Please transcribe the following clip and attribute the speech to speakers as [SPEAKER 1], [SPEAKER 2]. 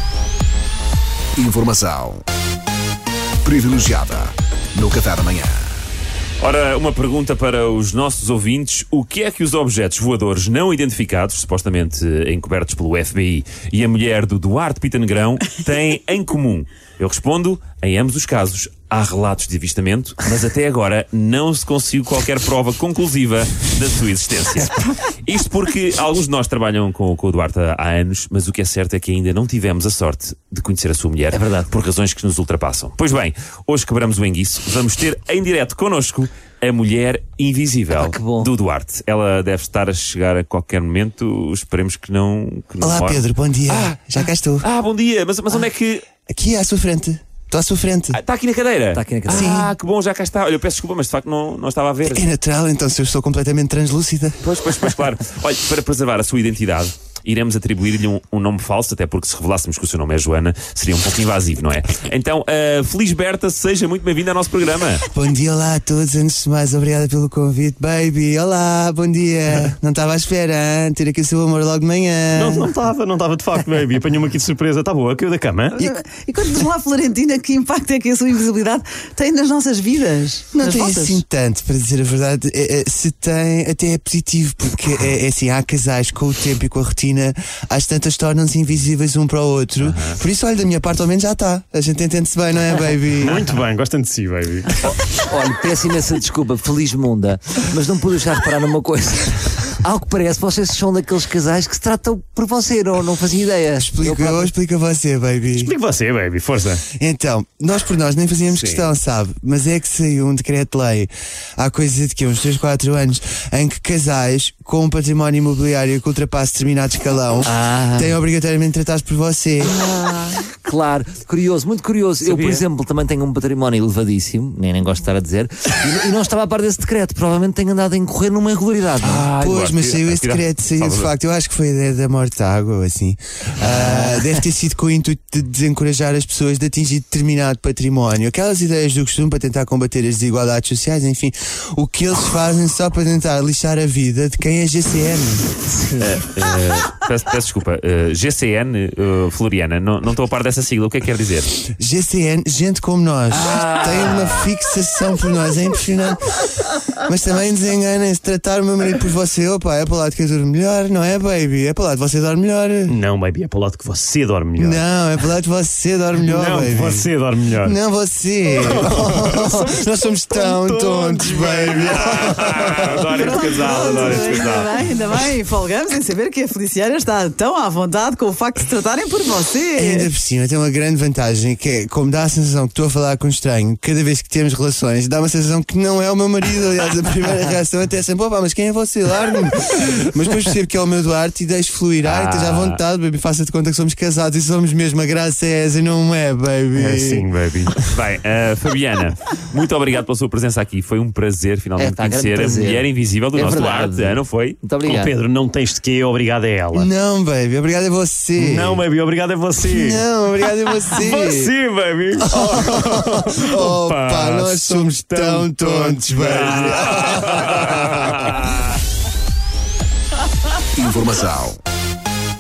[SPEAKER 1] Informação privilegiada no Café da Manhã.
[SPEAKER 2] Ora, uma pergunta para os nossos ouvintes: o que é que os objetos voadores não identificados, supostamente eh, encobertos pelo FBI e a mulher do Duarte Pitanegrão, têm em comum? Eu respondo: em ambos os casos há relatos de avistamento, mas até agora não se conseguiu qualquer prova conclusiva da sua existência. Isto porque alguns de nós trabalham com, com o Duarte há, há anos, mas o que é certo é que ainda não tivemos a sorte de conhecer a sua mulher. É verdade. Por razões que nos ultrapassam. Pois bem, hoje quebramos o enguiço. Vamos ter em direto connosco a mulher invisível
[SPEAKER 3] que bom.
[SPEAKER 2] do Duarte. Ela deve estar a chegar a qualquer momento. Esperemos que não. Que não
[SPEAKER 3] Olá
[SPEAKER 2] more.
[SPEAKER 3] Pedro, bom dia. Já cá estou.
[SPEAKER 2] Ah, bom dia. Mas, mas onde é que.
[SPEAKER 3] Aqui à sua frente. Estou à sua frente.
[SPEAKER 2] Está aqui na cadeira? Está
[SPEAKER 4] aqui na cadeira.
[SPEAKER 2] Ah, que bom, já cá está. Olha, eu peço desculpa, mas de facto não, não estava a ver.
[SPEAKER 3] É natural, então, se eu estou completamente translúcida.
[SPEAKER 2] Pois, pois, pois, claro. Olha, para preservar a sua identidade, iremos atribuir-lhe um, um nome falso, até porque se revelássemos que o seu nome é Joana, seria um pouco invasivo, não é? Então, ah, Feliz Berta, seja muito bem-vinda ao nosso programa.
[SPEAKER 3] Bom dia, olá a todos. Antes de mais, obrigada pelo convite, baby. Olá, bom dia. Não estava à espera, hein? Ter aqui o seu amor logo de manhã.
[SPEAKER 5] Não, não estava, não estava de facto, baby. Apanhou-me aqui de surpresa. Tá Está boa, caiu da cama.
[SPEAKER 6] E quando diz lá a Florentina, que impacto é que a sua invisibilidade tem nas nossas vidas?
[SPEAKER 3] Não
[SPEAKER 6] nas
[SPEAKER 3] tem
[SPEAKER 6] vossas?
[SPEAKER 3] assim tanto, para dizer a verdade. É, é, se tem, até é positivo, porque é, é assim, há casais com o tempo e com a rotina, às tantas tornam-se invisíveis um para o outro. Por isso, olha, da minha parte, ao menos já está. A gente entende-se bem, não é, baby?
[SPEAKER 5] Muito bem, gosto de si, baby.
[SPEAKER 4] Olha, peço imensa desculpa, feliz munda, mas não pude deixar de reparar numa coisa. Ao que parece, vocês são daqueles casais que se tratam por você, não, não fazia ideia. Eu
[SPEAKER 3] Explica, eu
[SPEAKER 4] próprio-
[SPEAKER 3] explico a você, baby.
[SPEAKER 5] Explique você, baby, força.
[SPEAKER 3] Então, nós por nós nem fazíamos questão, sabe? Mas é que saiu um decreto-lei há coisa de que uns 3, 4 anos em que casais com um património imobiliário que ultrapasse determinado escalão
[SPEAKER 4] Ah.
[SPEAKER 3] têm obrigatoriamente de tratar-se por você.
[SPEAKER 4] Claro, curioso, muito curioso. Eu, por
[SPEAKER 5] Sabia.
[SPEAKER 4] exemplo, também tenho um património elevadíssimo, nem, nem gosto de estar a dizer, e, e não estava a par desse decreto. Provavelmente tenho andado a incorrer numa irregularidade. não é?
[SPEAKER 3] pois,
[SPEAKER 2] Eduardo,
[SPEAKER 3] mas
[SPEAKER 2] tira-
[SPEAKER 3] saiu esse
[SPEAKER 2] tira-
[SPEAKER 3] decreto, saiu de
[SPEAKER 2] Salvador.
[SPEAKER 3] facto. Eu acho que foi a ideia da morte da água, ou assim. Ah, deve ter sido com o intuito de desencorajar as pessoas de atingir determinado património. Aquelas ideias do costume para tentar combater as desigualdades sociais, enfim. O que eles fazem só para tentar lixar a vida de quem é GCN.
[SPEAKER 2] Ah, peço, peço desculpa. Ah, GCN, ah, Floriana, não, não estou a par dessa sigla. O que é que quer dizer?
[SPEAKER 3] GCN, gente como nós,
[SPEAKER 5] Ah.
[SPEAKER 3] tem uma fixação por nós, é impressionante. Mas também desenganem-se, tratar o meu marido por você, opa, é para lá de que eu durmo melhor, não é, baby? É para lá de você dorme melhor.
[SPEAKER 5] Não, baby, é para o lado que você dorme melhor.
[SPEAKER 3] Não, é para lá de você dorme melhor,
[SPEAKER 5] Não,
[SPEAKER 3] baby.
[SPEAKER 5] você dorme melhor.
[SPEAKER 3] Não, você. nós somos tão tontos, baby.
[SPEAKER 2] Ah, adoro este casal, adoro este casal.
[SPEAKER 6] Ainda bem, ainda bem, folgamos em saber que a Feliciana está tão à vontade com o facto de se tratarem por
[SPEAKER 3] Ainda
[SPEAKER 6] você.
[SPEAKER 3] É, por cima tem uma grande vantagem que é, como dá a sensação que estou a falar com um estranho, cada vez que temos relações, dá uma sensação que não é o meu marido. Aliás, a primeira reação até é sempre, opa, mas quem é você? Largo-me. Mas depois percebo que é o meu Duarte e deixo fluir. Ai,
[SPEAKER 5] Ah.
[SPEAKER 3] esteja à vontade, baby, faça de conta que somos casados e somos mesmo. A graça é essa, não é, baby?
[SPEAKER 5] É assim, baby.
[SPEAKER 2] Bem, ah, Fabiana, muito obrigado pela sua presença aqui. Foi um prazer finalmente
[SPEAKER 4] É, tá, grande
[SPEAKER 2] conhecer a
[SPEAKER 4] prazer.
[SPEAKER 2] mulher invisível do
[SPEAKER 4] É
[SPEAKER 2] nosso
[SPEAKER 4] verdade.
[SPEAKER 2] Duarte, ah, não foi?
[SPEAKER 4] Muito
[SPEAKER 5] Oh,
[SPEAKER 4] obrigado.
[SPEAKER 5] Pedro, não tens de quê, obrigado a ela.
[SPEAKER 3] Não, baby, obrigado a você.
[SPEAKER 5] Não, baby, obrigado a você.
[SPEAKER 3] Não, obrigado a você.
[SPEAKER 5] Você, baby.
[SPEAKER 4] Oh,
[SPEAKER 3] Opa, nós somos tão tontos, baby.
[SPEAKER 1] Informação